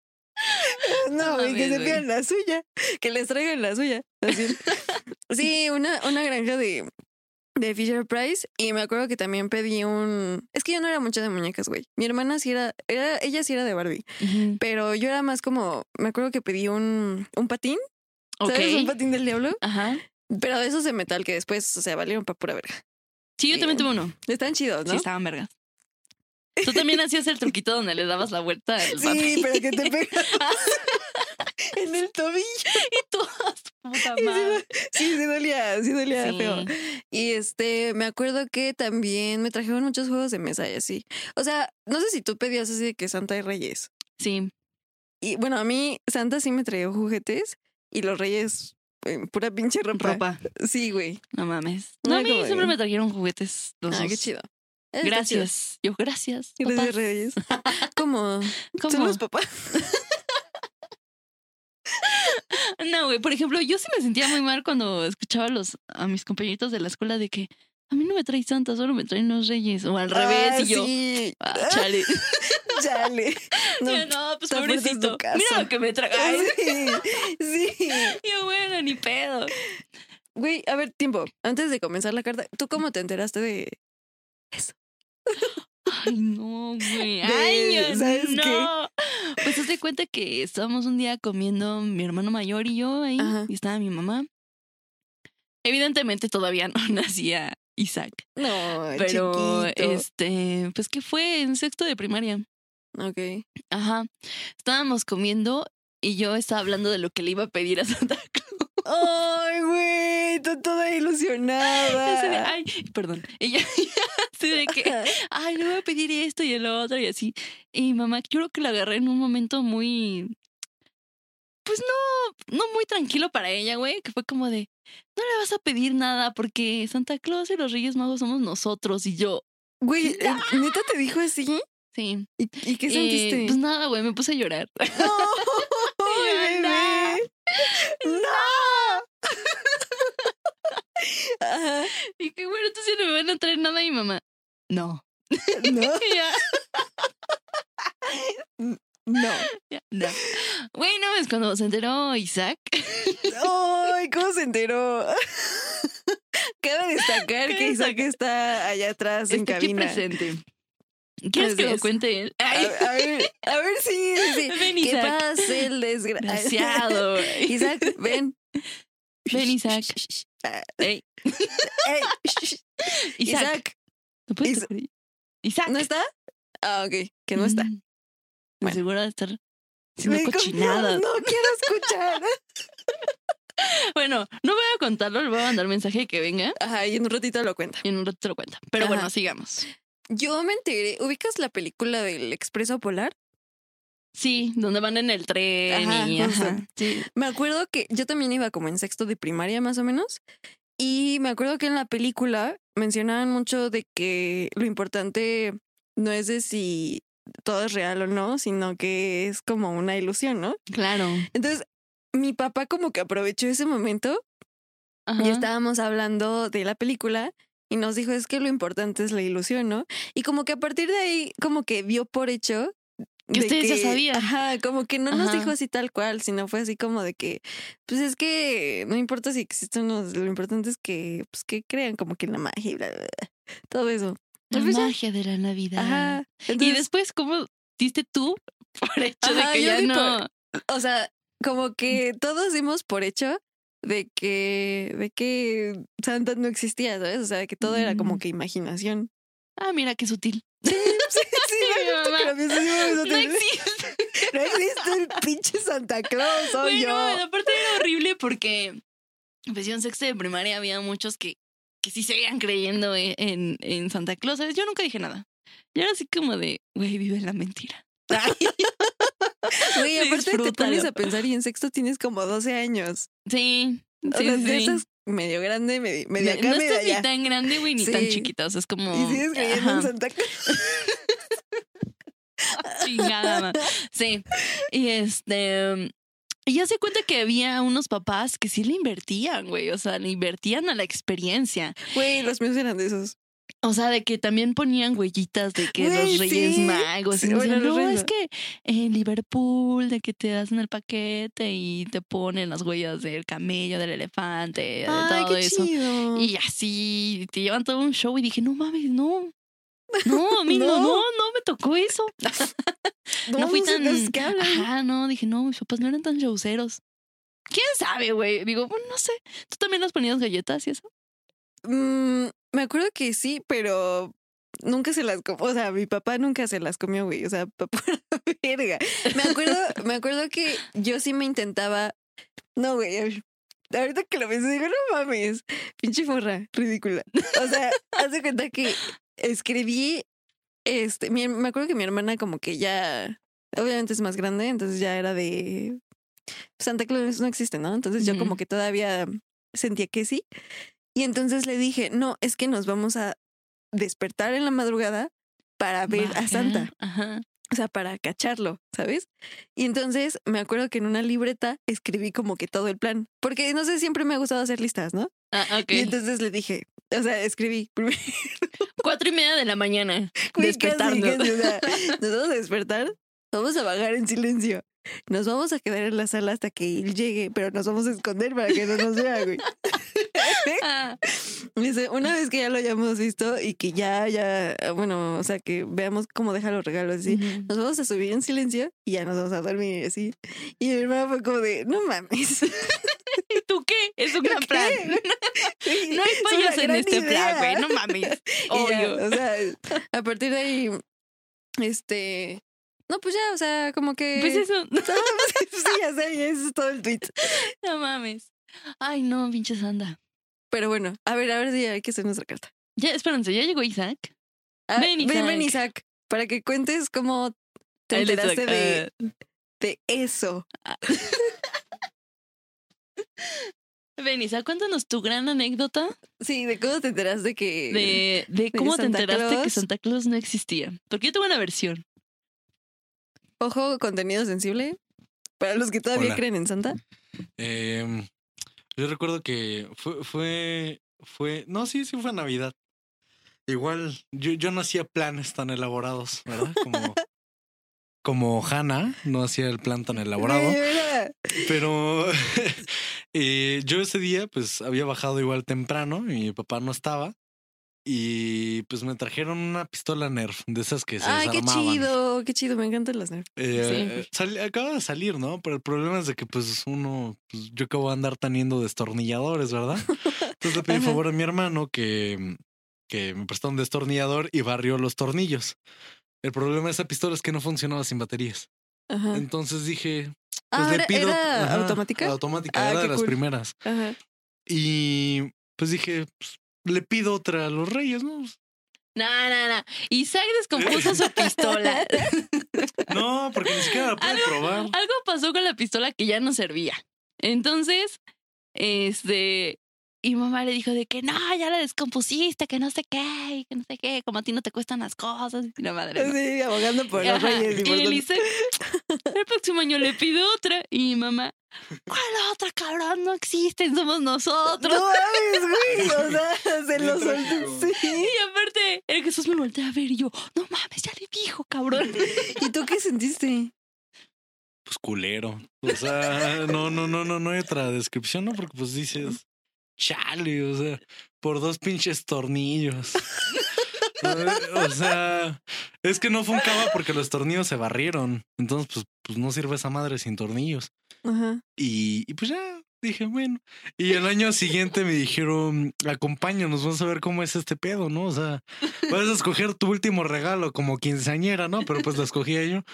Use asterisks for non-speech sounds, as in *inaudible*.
*laughs* No güey, que se mames, güey. pidan la suya. Que les traigan la suya. Así. sí, una, una granja de, de Fisher Price. Y me acuerdo que también pedí un. Es que yo no era mucho de muñecas, güey. Mi hermana sí era, era. Ella sí era de Barbie. Ujú. Pero yo era más como. Me acuerdo que pedí un, un patín. Ok. *laughs* ¿Sabes? Un patín del diablo. Ajá. Pero de esos de metal que después, o sea, valieron para pura verga. Sí, yo también Sí. tuve uno. Están chidos, Sí, ¿no? estaban *laughs* vergas. Tú también hacías el truquito donde le dabas la vuelta al *laughs* Sí, pero que te pegas *laughs* en el tobillo. puta sí, madre. Sí, sí dolía, sí dolía Sí. feo. Y este, me acuerdo que también me trajeron muchos juegos de mesa y así. O sea, no sé si tú pedías así de que Santa y Reyes. Sí. Y bueno, a mí Santa sí me traía juguetes y los Reyes eh, pura pinche ropa. ropa. Sí, güey. No mames. No, No, a mí como siempre bien. me trajeron juguetes. los Ah, qué dos. chido. Está chido. Gracias. Yo, gracias. papá. *laughs* Gracias, Reyes. Como son ¿Cómo? los papás. No, güey. Por ejemplo, yo sí me sentía muy mal cuando escuchaba a, los, a mis compañeritos de la escuela de que a mí no me trae Santa, solo me traen los reyes. O al revés. Ah, y yo, Sí. ah, *laughs* chale. *laughs* Chale. No, Yo, *laughs* no, pues está fuerte en tu pobrecito. casa. Mira lo que me trae. *laughs* Sí, sí. *laughs* Yo, bueno, ni pedo. Güey, a ver, tiempo. Antes de comenzar la carta, ¿tú cómo te enteraste de, Ay, no, güey. De- Ay, ¿sabes qué? no. Pues hazte cuenta que estábamos un día comiendo mi hermano mayor y yo ahí, Ajá. y estaba mi mamá. Evidentemente todavía *laughs* no nacía Isaac, No, pero chiquito. este, pues que fue en sexto de primaria. Ok. Ajá. Estábamos comiendo y yo estaba hablando de lo que le iba a pedir a Santa Claus. Ay, güey, tú toda *laughs* Yo así de, ilusionada. Ay, perdón. *laughs* Ella así de que *laughs* ay, le voy a pedir esto y el otro y así. Y mi mamá, yo creo que la agarré en un momento muy, pues no, no muy tranquilo para ella, güey, que fue como de, no le vas a pedir nada porque Santa Claus y los Reyes Magos somos nosotros y yo. Güey, eh, ¿neta te dijo así? Sí. ¿Y, y qué ¡Ah! Eh, sentiste? *laughs* pues nada, güey, me puse a llorar. *laughs* Ay, Ana. bebé. ¡No! *laughs* Ajá, Y que bueno, entonces no me van a traer nada a mi mamá. No. Y no, ya, no. ya, no. Güey, no es cuando se enteró Isaac. *laughs* Ay, ¿cómo se enteró? *laughs* Cabe destacar que Isaac está allá atrás en está aquí cabina. presente. ¿Quieres que Así lo es. cuente él? A, Ay, a ver, a ver si sí, ven, ¿Qué *laughs* Isaac. pasa el Desgraciado. desgraciado? *laughs* güey. *laughs* Isaac, ven. Ven, Isaac. Ey, Ey, Isaac. Isaac, ¿no puedes Isa- tocar? Isaac. ¿no está? Ah, ok, que no está. Mm. Bueno. Seguro de estar haciendo Me confió, cochinadas. No quiero escuchar. Bueno, no voy a contarlo, le voy a mandar mensaje de que venga Ajá, y en un ratito lo cuenta. y en un rato te lo cuento. Pero Ajá. bueno, sigamos. Yo me enteré, ¿ubicas la película del Expreso Polar? Sí, donde van en el tren Ajá, y justo. ajá. Sí. Me acuerdo que yo también iba como en sexto de primaria más o menos. Y me acuerdo que en la película mencionaban mucho de que lo importante no es de si todo es real o no, sino que es como una ilusión, ¿no? Claro. Entonces, mi papá como que aprovechó ese momento Ajá. y estábamos hablando de la película y nos dijo, es que lo importante es la ilusión, ¿no? Y como que a partir de ahí, como que dio por hecho... Que de ustedes ya sabían. Ajá, como que no nos Ajá. dijo así tal cual, sino fue así como de que, pues es que no importa si existen los, lo importante es que, pues que crean como que en la magia y bla, bla, bla, todo eso. La Pues ya. magia de la Navidad. Ajá. Y Entonces, después, ¿cómo diste tú *laughs* por hecho Ajá, de que yo ya di no? o sea, Mm. como que todos dimos por hecho de que, de que Santa no existía, ¿sabes? O sea, de que todo era como Mm. que *laughs* imaginación. Ah, mira qué sutil. Sí, *laughs* sí, Mi me gusta que mamá. lo pienses, sí, me No gusta que- *laughs* existe. No existe el pinche Santa Claus, soy bueno, yo. aparte era horrible porque pues yo en sexto de primaria había muchos que, que sí seguían creyendo e- en, en Santa Claus. ¿sabes? Yo nunca dije nada. Y ahora sí como de, güey, vive la mentira. Güey, aparte te Disfrútalo. pones a pensar y en sexto tienes como 12 años. Sí, sí, O sea, sí, de sí. esas medio grande, medio, medio No- acá, no medio estás allá. ni tan grande, güey, ni tan Sí. chiquita. O sea, es como. Y sigues creyendo ajá, en Santa Claus. chingada madre. Sí. Y este. Y ya se cuenta que había unos papás que sí le invertían, güey. O sea, le invertían a la experiencia. Güey, los míos eran de esos. O sea, de que también ponían huellitas de que Güey, los Reyes sí. Magos. Sí, y decían, bueno, los no, Reyes es que en Liverpool, de que te hacen el paquete y te ponen las huellas del camello, del elefante, de Ay, todo qué eso. chido. Y así te llevan todo un show y dije, no mames, no. *laughs* No, a mí no, no, No. no me tocó *laughs* eso. no fui sé tan- de esos que hablan. Ajá, no, dije, no, mis papás no eran tan showceros. ¿Quién sabe, güey? Digo, bueno, no sé. ¿Tú también las ponías galletas y eso? Mm, me acuerdo que sí, pero nunca se las comió. O sea, mi papá nunca se las comió, güey. O sea, *laughs* papá, verga. Me acuerdo, me acuerdo que yo sí me intentaba. No, güey. a ver, Ahorita que lo pensé, digo, no mames. Pinche forra, ridícula. O sea, haz de cuenta que escribí. Este, mi her- me acuerdo que mi hermana, como que ya. Obviamente es más grande, entonces ya era de. Santa Claus no existe, ¿no? Entonces yo, Ujú. como que todavía sentía que sí. Y entonces le dije, no, es que nos vamos a despertar en la madrugada para ver a Vaya, Santa, Ajá. o sea, para cacharlo, ¿sabes? Y entonces me acuerdo que en una libreta escribí como que todo el plan, porque no sé, siempre me ha gustado hacer listas, ¿no? Ah, ok. Y entonces le dije, o sea, escribí, primero, *laughs* Cuatro y media de la mañana. casi, Despertarnos. casi, o *laughs* sea, nos vamos a despertar, vamos a vagar en silencio, nos vamos a quedar en la sala hasta que él llegue, pero nos vamos a esconder para que no nos vea, güey. Ah, Dice, una vez que ya lo hayamos visto y que ya, ya, bueno, o sea, que veamos cómo deja los regalos así, ujú. nos vamos a subir en silencio y ya nos vamos a dormir así. Y mi hermana fue como de, no *laughs* mames. ¿Y tú qué? Es un ¿Yo gran qué? plan. *laughs* Es No hay una fallos en gran este plan, idea. güey. No mames. *laughs* Y ya, Obvio. o sea, a partir de ahí, este, no, pues ya, o sea, como que... pues Pues *laughs* eso. *laughs* sí, ya sé, ya eso es todo el tweet. No mames. Ay, no, pinche Santa. Pero bueno, a ver, a ver si hay que hacer nuestra carta. Ya, espérense, ya llegó Isaac. Ah, Ven, ven, Isaac. ven, Isaac, para que cuentes cómo te Él es enteraste Isaac. de... Ah. de eso. Benisa, Ah. cuéntanos tu gran anécdota Sí, de cómo te enteras de que. de, de cómo te Santa enteraste que Claus. Santa Claus no existía. Porque yo tengo una versión. Ojo, contenido sensible. Para los que todavía Hola. creen en *laughs* Santa. Em, yo recuerdo que fue, fue, fue, no, sí, sí fue Navidad. Igual, yo, yo no hacía planes tan elaborados, ¿verdad? *laughs* Como, como Hannah no hacía el plan tan elaborado, Güey, era- *laughs* pero *laughs* eh, yo ese día pues había bajado igual temprano y mi papá no estaba y pues me trajeron una pistola Nerf de esas que se Ay, qué desarmaban. chido, qué chido. Me encantan las nerfs. Eh, sal- acaba de salir, ¿no? Pero el problema es de que, pues, uno, pues, yo acabo de andar teniendo destornilladores, ¿verdad? Entonces le pedí Ajá. favor a mi hermano que, mm, que me prestó un destornillador y barrió los tornillos. El problema de esa pistola es que no funcionaba sin baterías. Ajá. Entonces dije, pues Ah, le era, pido. era Ajá, automática. Automática, Ah, era qué de las cool. primeras. Ajá. Y pues dije, pues, le pido otra a los reyes, ¿no? No, no, no. Isaac descompuso *laughs* su pistola. Pues, No, porque ni siquiera la Ah, pude Algo- probar. *laughs* Algo pasó con la pistola que ya no servía. Entonces, este. Y mamá le dijo de que no, ya la descompusiste, que no sé qué, y que no sé qué, como a ti no te cuestan las cosas. Y la madre. no. Sí, abogando *laughs* por los Ajá. reyes. y importante. el *laughs* Isaac, el próximo año le pido otra. Y mi mamá, ¿cuál otra, cabrón? No existen, somos No *laughs* nosotros. mames, *laughs* güey. O sea, se Qué lo trágico. solté. Sí. Y aparte, el Jesús me voltea a ver y yo, no mames, ya le dijo, cabrón. *laughs* ¿Y tú qué sentiste? pues culero. O sea, no, no, no, no, no hay otra descripción, ¿no? Porque pues dices, chale, o sea, por dos pinches tornillos. *laughs* O sea, es que no funcaba porque los tornillos se barrieron. Entonces, pues, pues no sirve esa madre sin tornillos. Ajá. Y, y pues ya dije, bueno. Y el año siguiente me dijeron, acompáñanos, vamos a ver cómo es este pedo, ¿no? O sea, vas a escoger tu último regalo como quinceañera, ¿no? Pero pues lo escogí yo.